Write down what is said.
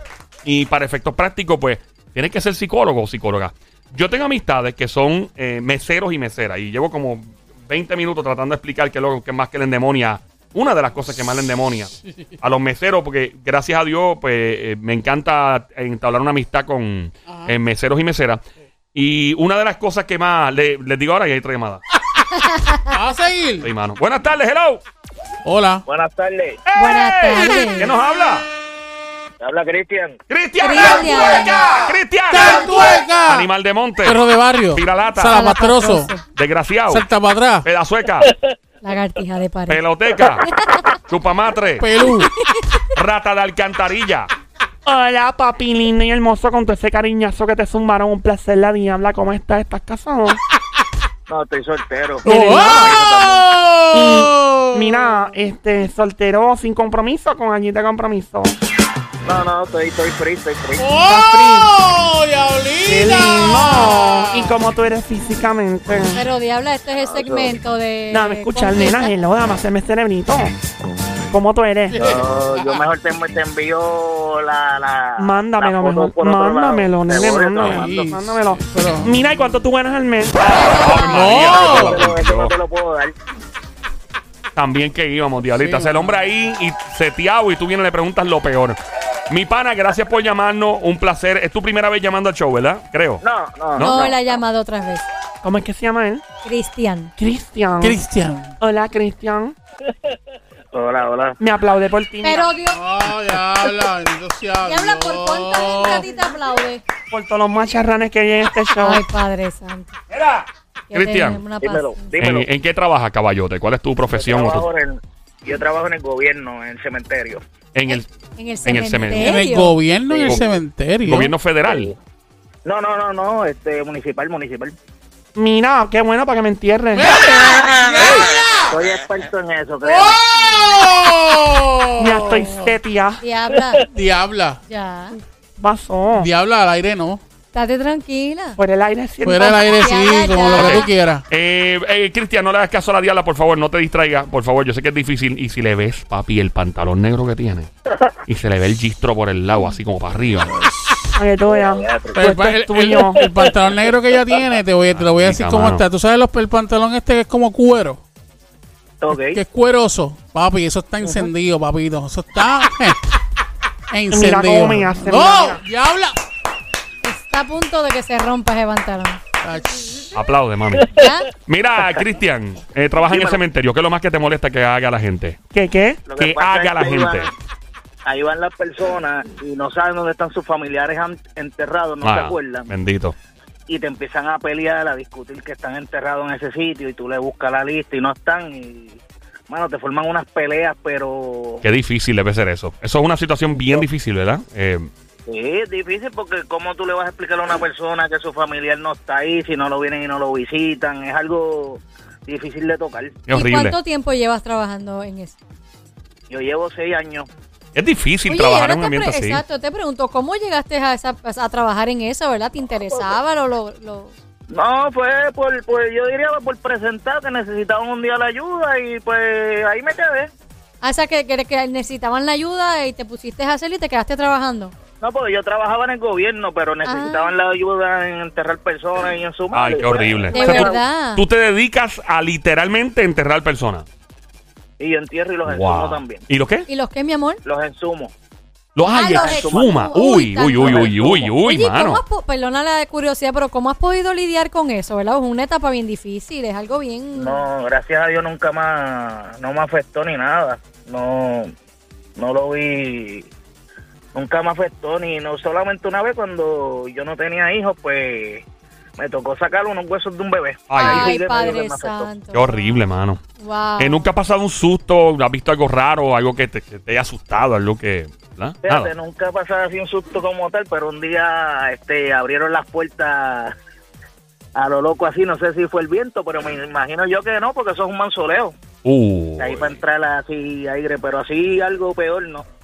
Y para efectos prácticos, pues, tienen que ser psicólogo o psicóloga. Yo tengo amistades que son eh, meseros y meseras. Y llevo como 20 minutos tratando de explicar qué es lo que más que le endemonia. Una de las cosas que más le endemonia a los meseros, porque gracias a Dios, pues eh, me encanta entablar una amistad con eh, meseros y meseras. Y una de las cosas que más le- les digo ahora, y hay otra llamada. ¿Vas a seguir? Ah. Sí, mano. Buenas tardes, hello. Hola. Buenas tardes, Buenas ¡Ey! tardes. ¿Qué nos habla? habla Cristian. ¡Cristian! Cristian. ¡Tantueca! ¡Cristian! ¡Tantueca! Animal de monte. Perro de barrio. Piralata. Salapastroso. Desgraciado. Salta para atrás. Pedazueca. Lagartija de pared. Peloteca. Chupamatre. Pelú. ¡Oh, Rata de alcantarilla. Hola, papi lindo y hermoso, con todo ese cariñazo que te zumbaron. Un placer, la diabla. ¿Cómo estás? ¿Estás casado? No, estoy soltero. ¡Oh! Mira, este, soltero sin compromiso, con añita de compromiso. No, no, estoy, estoy free, estoy free. ¡Oh! ¡Qué lindo! ¿Y ¡Diablita! cómo tú eres físicamente? Pero Diabla, este es el segmento de... Dame escuchar, confiesa. nena, hello, dame hacerme cerebrito. ¿Cómo tú eres? Yo, yo mejor te, te envío la, la Mándamelo, la foto mejor. por otro lado. Mándamelo, nene, Seguro, te lo mándamelo. mando. Mándamelo. Pero- Mira, ¿y cuánto tú ganas al mes? Ay, Ah, María, no. te la Pero puso. eso no te lo puedo dar. también que íbamos, diablita. Sí, O sea, el hombre ahí y seteado y tú vienes y le preguntas lo peor. Mi pana, gracias por llamarnos. Un placer. Es tu primera vez llamando al show, ¿verdad? Creo. No, no, No, No, no. la ha llamado otra vez. ¿Cómo es que se llama él? Cristian. Cristian. Cristian. Hola, Cristian. Hola, hola. Me aplaude por ti. Pero Dios, Oh, diabla, bendito sea diabla, ¿por Dios. cuánta gente a ti te aplaude? Por todos los macharranes que hay en este show. Ay, Padre Santo. Que Cristian, tenemos una Dímelo, paciencia. ¿En, dímelo. en qué trabajas, caballote? ¿Cuál es tu profesión? o tu- trabajo en el- yo trabajo en el gobierno, en el cementerio. en el En el En el cementerio. cementerio. En el gobierno y el Sí. cementerio. gobierno federal. No, no, no, no, este municipal, municipal. Mira, qué bueno para que me entierren. Soy experto en eso, creo. ¡Oh! Ya estoy setia. Diabla, Diabla. ya. Pasó. Diabla al aire no. Estate tranquila. Por el aire siento. Fuera al aire Diabla, sí, ya. como lo que tú quieras. Eh, eh, Cristian, no le hagas caso a la diabla, por favor, no te distraigas, por favor, yo sé que es difícil. Y si le ves, papi, el pantalón negro que tiene, y se le ve el gistro por el lado, así como para arriba. Para que tú veas. Pero Esto es el, el- tuyo. el pantalón negro que ella tiene, te, voy, te lo voy a decir Chica, cómo mano. está. Tú sabes los, el pantalón este que es como cuero, Ok. que es cueroso. Papi, eso está encendido, papito. Eso está eh, encendido. cómo me hace, ¡No! mira. ¡Diabla! Está a punto de que se rompa ese pantalón. Ach, Aplaude, mami. ¿Ya? Mira, Cristian, eh, trabaja en el cementerio. ¿Qué es lo más que te molesta que haga la gente? ¿Qué qué? Lo Que pasa haga es la que ahí gente. van- Ahí van las personas y no saben dónde están sus familiares an- enterrados, no se Ah, acuerdan. Bendito. Y te empiezan a pelear, a discutir que están enterrados en ese sitio y tú le buscas la lista y no están. Y, mano, te forman unas peleas, pero... Qué difícil debe ser eso. Eso es una situación bien difícil, ¿verdad? Eh, Sí, es difícil porque cómo tú le vas a explicar a una persona que su familiar no está ahí, si no lo vienen y no lo visitan, es algo difícil de tocar. es ¿Y horrible. cuánto tiempo llevas trabajando en eso? Yo llevo seis años. Es difícil Oye, trabajar y ahora en un te ambiente pre- así. Exacto, te pregunto, ¿cómo llegaste a, esa- a trabajar en eso, verdad? ¿Te interesaba? Lo, lo, lo- No, pues, por, pues yo diría por presentar que necesitaban un día la ayuda y pues ahí me quedé. Ah, o sea, que, que- que necesitaban la ayuda y te pusiste a hacer y te quedaste trabajando. No, porque yo trabajaba en el gobierno, pero necesitaban la ayuda en enterrar personas y en Pues, su Ay, qué horrible. De O sea, tú- verdad. Tú te dedicas a literalmente enterrar personas. Y yo entierro y los ensumo Wow. también. ¿Y lo qué? ¿Y los qué, mi amor? Los ensumo. Los Ah, hay los exhuma. exhuma. Uy, Uy, uy, uy, tanto. uy, uy, uy, Oye, ¿y mano. ¿cómo has po- perdona la curiosidad, pero ¿cómo has podido lidiar con eso, verdad? Es una etapa bien difícil, es algo bien... No, gracias a Dios nunca más, no me afectó ni nada. No, no lo vi, nunca me afectó ni, no solamente una vez cuando yo no tenía hijos, pues me tocó sacar unos huesos de un bebé. Ay, Ay, Dios. Padre Me afectó. Santo. Qué horrible, mano. Wow. Eh, ¿Nunca ha pasado un susto? ¿Has visto algo raro? ¿Algo que te, que te haya asustado? ¿Algo que...? ¿verdad? Fíjate, Nada. nunca pasaba así un susto como tal, pero un día este, abrieron las puertas a lo loco así, no sé si fue el viento, pero me imagino yo que no, porque eso es un mansoleo. Uh, Ahí para entrar así aire, pero así algo peor, ¿no?